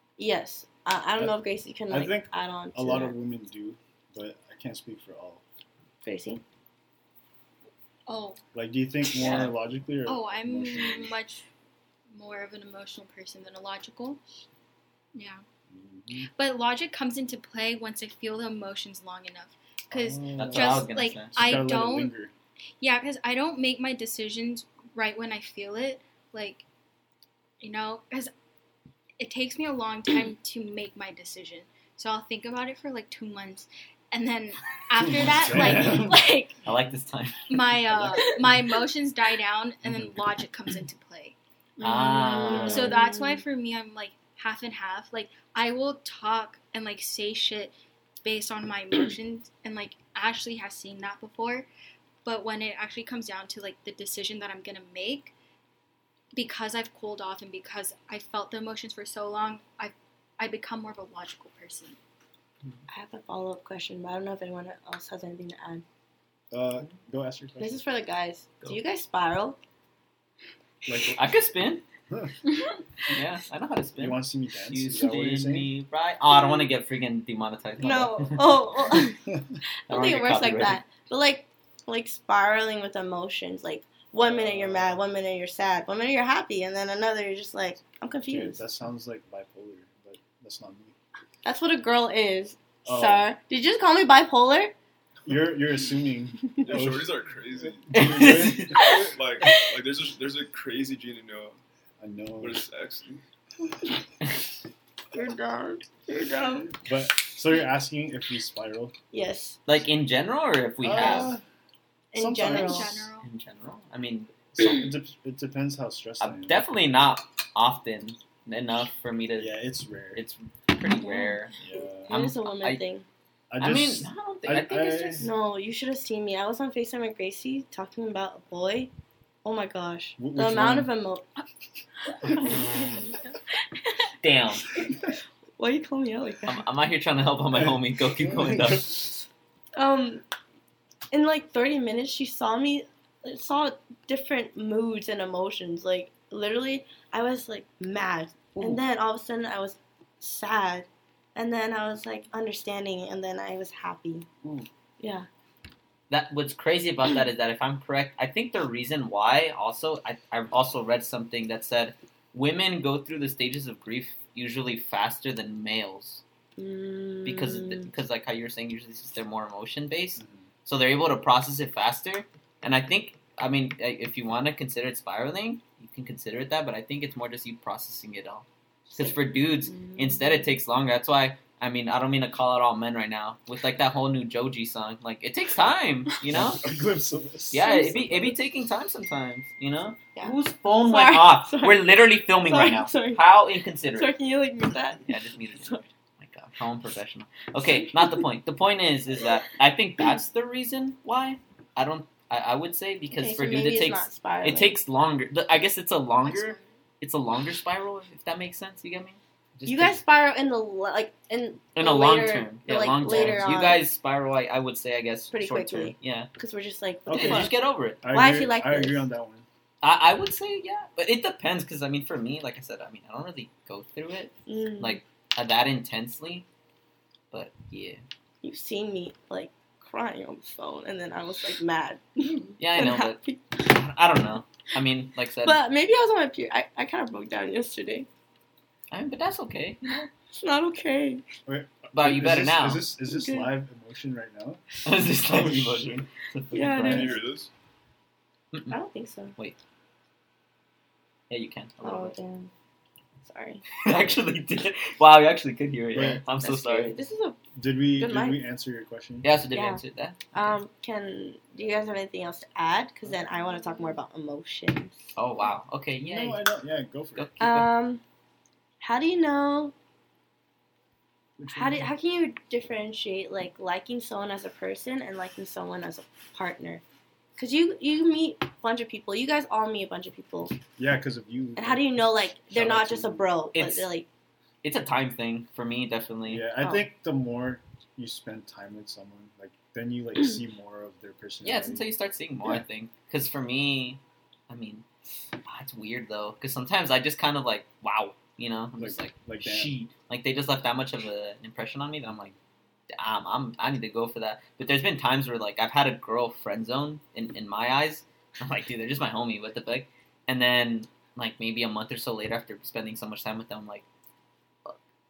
yes. I, I don't know if Gracie can I like think add on to A lot that. of women do, but I can't speak for all. Gracie. Oh, Like, do you think more Yeah. logically or? oh, I'm emotionally? much more of an emotional person than a logical. Yeah, Mhm. but logic comes into play once I feel the emotions long enough. Because Oh. That's what I was just gonna like say. Just gotta I let it don't linger. Yeah, because I don't make my decisions right when I feel it. Like, you know, because it takes me a long time to make my decision. So I'll think about it for like two months, and then after that, Damn. like, like I like this time. my uh, my emotions die down, and then logic comes into play. Mm. Ah. Um, So that's why for me, I'm like half and half. Like I will talk and like say shit based on my emotions, and like Ashley has seen that before. But when it actually comes down to like the decision that I'm gonna make, because I've cooled off and because I felt the emotions for so long, I I become more of a logical person. I have a follow up question, but I don't know if anyone else has anything to add. Uh, go ask your This question. is for the guys. Go. Do you guys spiral? Like, I could spin. yeah, I know how to spin. you want to see me dance? You Is that what you're spin saying? me right. Oh, I don't want to get freaking demonetized. No. Oh, oh, I don't wanna think get it works like copyrighted. that. But like, like spiraling with emotions. Like one minute you're mad, one minute you're sad, one minute you're happy, and then another you're just like, I'm Dude, confused. that sounds like bipolar, but that's not me. That's what a girl is, Oh. sir. Did you just call me bipolar? You're you're assuming. Dude, shorties are crazy. This- like, like there's a there's a crazy gene in Noah. I know. What is sex? You're dumb. You're dumb. But so you're asking if we spiral? Yes. Like in general, or if we Uh, have In Sometimes. In general. general, in general. I mean, so it, dep it depends how stressed I uh, am. definitely not often enough for me to. Yeah, it's rare. It's pretty rare. yeah. It I'm- is a woman I- thing. I I, mean, just I don't think. I, I- think it's I- just. No, you should have seen me. I was on FaceTime with Gracie talking about a boy. Oh my gosh. Wh- the which amount of emo. Damn, Why you call me out like I'm, that? I'm out here trying to help out my homie. Go keep going though. Um, in like 30 minutes, she saw me, saw different moods and emotions. Like, literally, I was like mad. And then all of a sudden, I was sad. And then I was like understanding. And then I was happy. Ooh. Yeah. that what's crazy about that is that if I'm correct, I think the reason why also I, I've also read something that said women go through the stages of grief usually faster than males because of the- Mm. because like how you were saying usually since they're more emotion based, Mhm. so they're able to process it faster. And I think I mean i- if you want to consider it spiraling, you can consider it that, but I think it's more just you processing it all. Because for dudes, Mm. Instead, it takes longer. That's why. I mean, I don't mean to call out all men right now with like that whole new Joji song. Like, it takes time, you know. a glimpse of us. Yeah, it be it be taking time sometimes, you know. Yeah. Whose phone Sorry. went off? Sorry. We're literally filming sorry, right now. Sorry. How inconsiderate! Sorry, can you like mute that? Yeah, I just muted. it. Oh my God, how unprofessional. Okay, not the point. The point is, is that I think that's the reason why. I don't. I, I would say because Okay, for so dude, maybe it it's takes not spiraling. it takes longer. Th- I guess it's a longer. That's- It's a longer spiral. If that makes sense, you get me? Just you takes- guys spiral in the le- like in in the a long later- term. the, Yeah, like, long later term. You on. guys spiral. I, I would say, I guess, Pretty short quickly. term. Yeah, because we're just like Okay, okay, Yeah, just get over it. I Why is agree, he like I this? agree on that one. I, I would say, yeah, but it depends because I mean, for me, like I said, I mean, I don't really go through it mm, like uh, that intensely. But yeah, you've seen me like crying on the phone and then I was like mad. I yeah, I know, but I don't know. I mean, like I said, But maybe I was on my period. I, I kind of broke down yesterday. I mean, but that's okay. It's not okay. But you Is better this- now. Is this is this Okay. live emotion right now? It's just like Oh, emotion. Yeah, Can it you is. hear this? I don't think so. Yeah, you can. A little Oh bit. damn. Sorry. You actually did. Wow, you actually could hear it. Yeah. Right. I'm so That's sorry. scary. This is a Did we Good did night. we answer your question? Yeah, so did we Yeah. answer that? um. Can do you guys have anything else to add? Because then I want to talk more about emotions. Oh wow. Okay. Yeah. No, I don't. Yeah, go for Go, it. keep going. Um. How do you know Which How one? do, how can you differentiate like liking someone as a person and liking someone as a partner? Cause you you meet a bunch of people. You guys all meet a bunch of people. Yeah, because of you. And how do you know like they're Shout out not to just a you. bro, but It's- they're like it's a time thing for me, definitely. Yeah, I Oh. think the more you spend time with someone, like then you like see more of their personality. Yeah, it's until you start seeing more, I Yeah. think. Because for me, I mean, ah, it's weird though. Because sometimes I just kind of like, wow, you know, I'm just like, like damn. she, like they just left that much of a, an impression on me that I'm like, damn, I'm I need to go for that. But there's been times where like I've had a girl friend zone in in my eyes. I'm like, dude, they're just my homie. What the fuck? And then like maybe a month or so later, after spending so much time with them, I'm like, fuck.